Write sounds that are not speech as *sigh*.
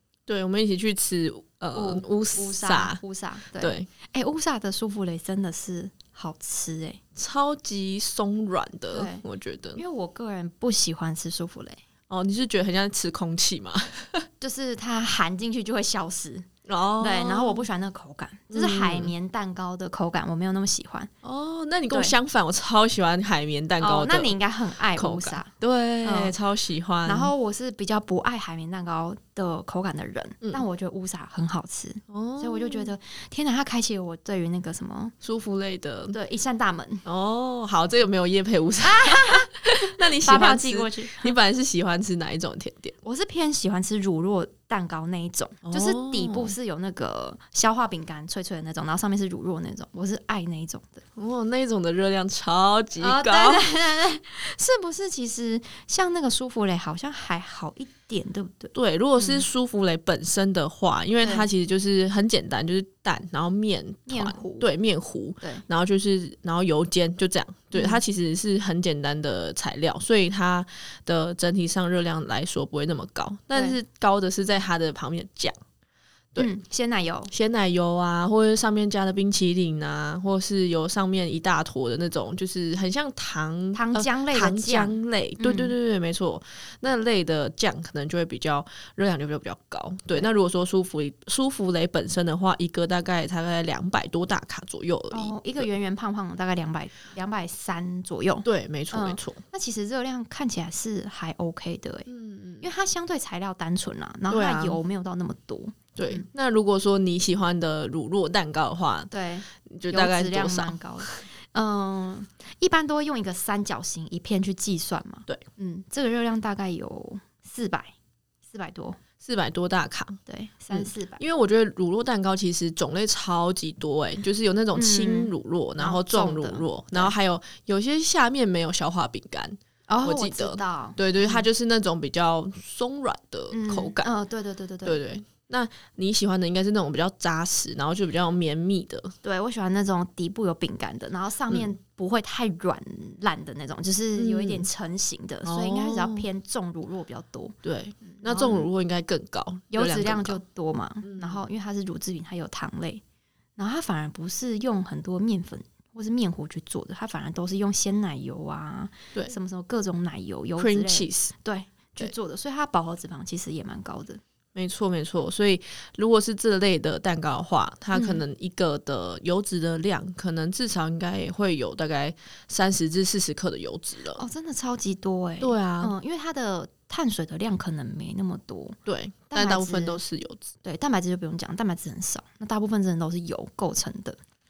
对，我们一起去吃呃哦乌萨，乌萨，对，对，哎、乌萨的舒芙蕾真的是好吃哎、超级松软的对，我觉得因。为我个人不喜欢吃舒芙蕾，哦，你是觉得很像吃空气吗？ *laughs* 就是它含进去就会消失，哦，对，然后我不喜欢那个口感，就是嗯海绵蛋糕的口感，我没有那么喜欢。哦，那你跟我对相反，我超喜欢海绵蛋糕哦，的那你应该很爱口乌萨感，，对，嗯超喜欢。然后我是比较不爱海绵蛋糕的口感的人，嗯但我觉得乌萨很好吃，哦，所以我就觉得天哪，它开启了我对于那个什么舒芙蕾的对一扇大 *laughs* 门，哦，好，这个没有叶配 *laughs* 无啥。那你喜发票欢寄吃？过去。你本来是喜欢吃哪一种甜点？我是偏喜欢吃乳酪蛋糕那一种，哦就是底部是有那个消化饼干脆脆的那种，然后上面是乳酪那种，我是爱那一种的。哦，那一种的热量超级啊，对高，对对 *laughs* 对，是不是？其实像那个舒芙蕾好像还好一点，对不对？对，如果是舒芙蕾本身的话，因为它嗯对其实就是很简单，就是蛋，然后面面团糊对面糊，对然后就是然后油煎，就这样。对，嗯它其实是很简单的材料，所以它的整体上热量来说不会那么高，但是高的是在它的旁边的酱。对嗯，鲜奶油，鲜奶油啊，或者是上面加的冰淇淋啊，或者是有上面一大坨的那种，就是很像糖糖呃浆类的糖酱浆类，对对嗯对对，没错，那类的酱可能就会比较热量就会比较高。对，那如果说舒芙舒芙蕾本身的话，一个大概大概两百多大卡左右而已。哦，一个圆圆胖胖的，大概两百两百三左右。对，没错、嗯没错。那其实热量看起来是还 OK 的欸，嗯因，为它相对材料单纯啦，然后对啊它油没有到那么多，嗯对。那如果说你喜欢的乳酪蛋糕的话，对，就油大概脂是量多少？蛮高的。嗯，一般都会用一个三角形一片去计算嘛。对，嗯，这个热量大概有四百四百多，四百多大卡。对，三嗯四百。因为我觉得乳酪蛋糕其实种类超级多哎、就是有那种轻嗯乳酪，然然后后重重乳的酪，然后还有有些下面没有消化饼干，哦，我我记知得道对对，它就是那种比较松软的嗯口感，嗯、对对对对对对对。那你喜欢的应该是那种比较扎实，然后就比较绵密的，对，我喜欢那种底部有饼干的，然后上面不会太软烂的那种，就是有一点嗯成型的，所以应该比较哦偏重乳酪比较多，对。那重乳酪应该更高，嗯油热脂量量就更高多嘛。嗯然后因为它是乳制品，它有糖类，然后它反而不是用很多面粉或是面糊去做的，它反而都是用鲜奶油啊，对什么什么各种奶油油之类 cream 的 cheese，对去对做的，所以它饱和脂肪其实也蛮高的。没错没错。所以如果是这类的蛋糕的话，它可嗯能一个的油脂的量，可能至少应该也会有大概三十至四十克的油脂了。哦，真的超级多哎、对啊，嗯，因为它的碳水的量可能没那么多，对，蛋但白大部分质都是油脂。对，蛋白质就不用讲，蛋白质很少，那大部分真的都是油构成的。